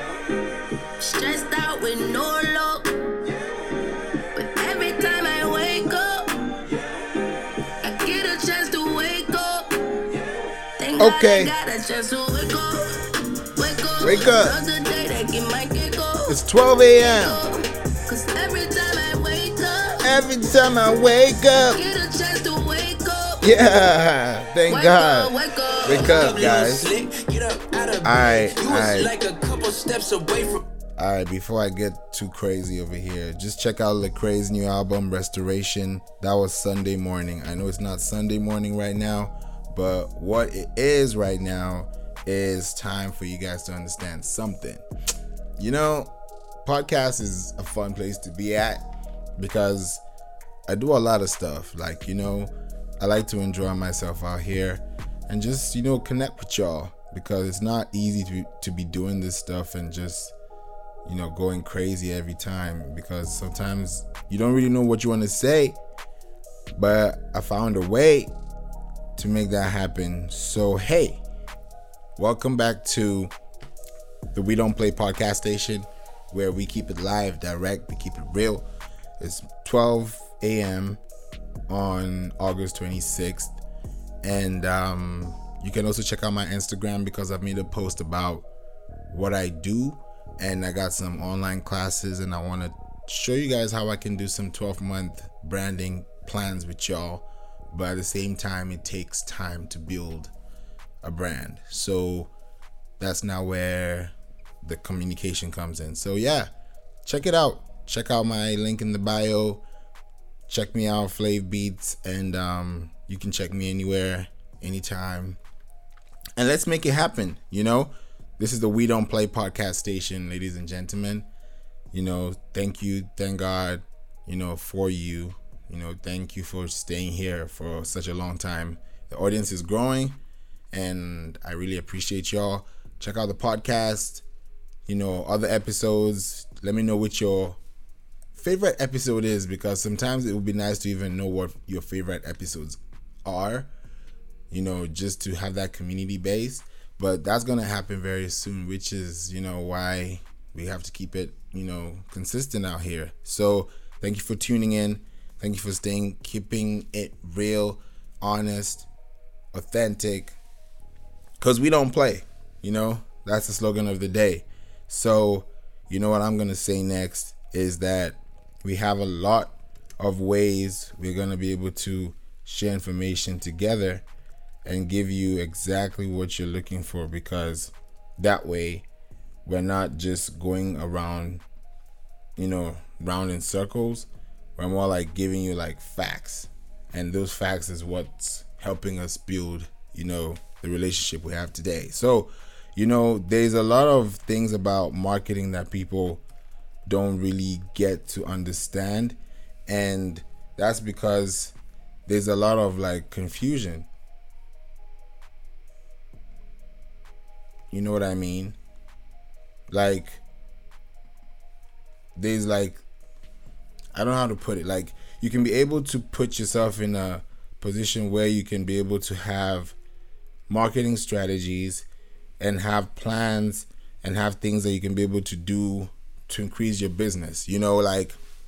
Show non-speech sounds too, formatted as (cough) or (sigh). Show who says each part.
Speaker 1: Stressed out with no luck. But every time I wake up, I get a chance to wake up. Thank
Speaker 2: Okay.
Speaker 1: God I got a chance to wake up. Wake up.
Speaker 2: Wake up.
Speaker 1: Another day that get my kick up.
Speaker 2: It's 12 a.m.
Speaker 1: Every time I wake up,
Speaker 2: Every time I wake up.
Speaker 1: get a chance to wake up.
Speaker 2: Yeah. (laughs) Thank
Speaker 1: Wake
Speaker 2: God.
Speaker 1: up, wake up.
Speaker 2: Wake up, guys.
Speaker 3: Alright,
Speaker 2: alright.
Speaker 3: Like a couple steps away from.
Speaker 2: All right, before I get too crazy over here, just check out Lecrae's new album, Restoration. That was Sunday morning. I know it's not Sunday morning right now, but what it is right now is time for you guys to understand something. You know, podcast is a fun place to be at because I do a lot of stuff. Like, you know, I like to enjoy myself out here and just, you know, connect with y'all because it's not easy to, to be doing this stuff and just you know, going crazy every time because sometimes you don't really know what you want to say. But I found a way to make that happen. So, hey, welcome back to the We Don't Play podcast station where we keep it live, direct, we keep it real. It's 12 a.m. on August 26th. And um, you can also check out my Instagram because I've made a post about what I do. And I got some online classes and I want to show you guys how I can do some 12 month branding plans with y'all. But at the same time it takes time to build a brand. So that's now where the communication comes in. So yeah check it out. Check out my link in the bio. Check me out Flav Beats. And um, you can check me anywhere anytime and let's make it happen you know this is the We Don't Play podcast station, ladies and gentlemen. You know, thank you, thank God, you know, for you. You know, thank you for staying here for such a long time. The audience is growing, and I really appreciate y'all. Check out the podcast, you know, other episodes. Let me know what your favorite episode is because sometimes it would be nice to even know what your favorite episodes are, you know, just to have that community base. But that's gonna happen very soon which is you know why we have to keep it you know consistent out here. So thank you for tuning in. Thank you for staying keeping it real honest authentic. Because we don't play you know? That's the slogan of the day. So you know what i'm gonna say next is that we have a lot of ways we're gonna be able to share information together and give you exactly what you're looking for because that way we're not just going around you know round in circles. We're more like giving you like facts. And those facts is what's helping us build you know the relationship we have today. So you know there's a lot of things about marketing that people don't really get to understand. And that's because there's a lot of like confusion You know what I mean? Like, there's like, I don't know how to put it. Like, you can be able to put yourself in a position where you can be able to have marketing strategies and have plans and have things that you can be able to do to increase your business. You know, like,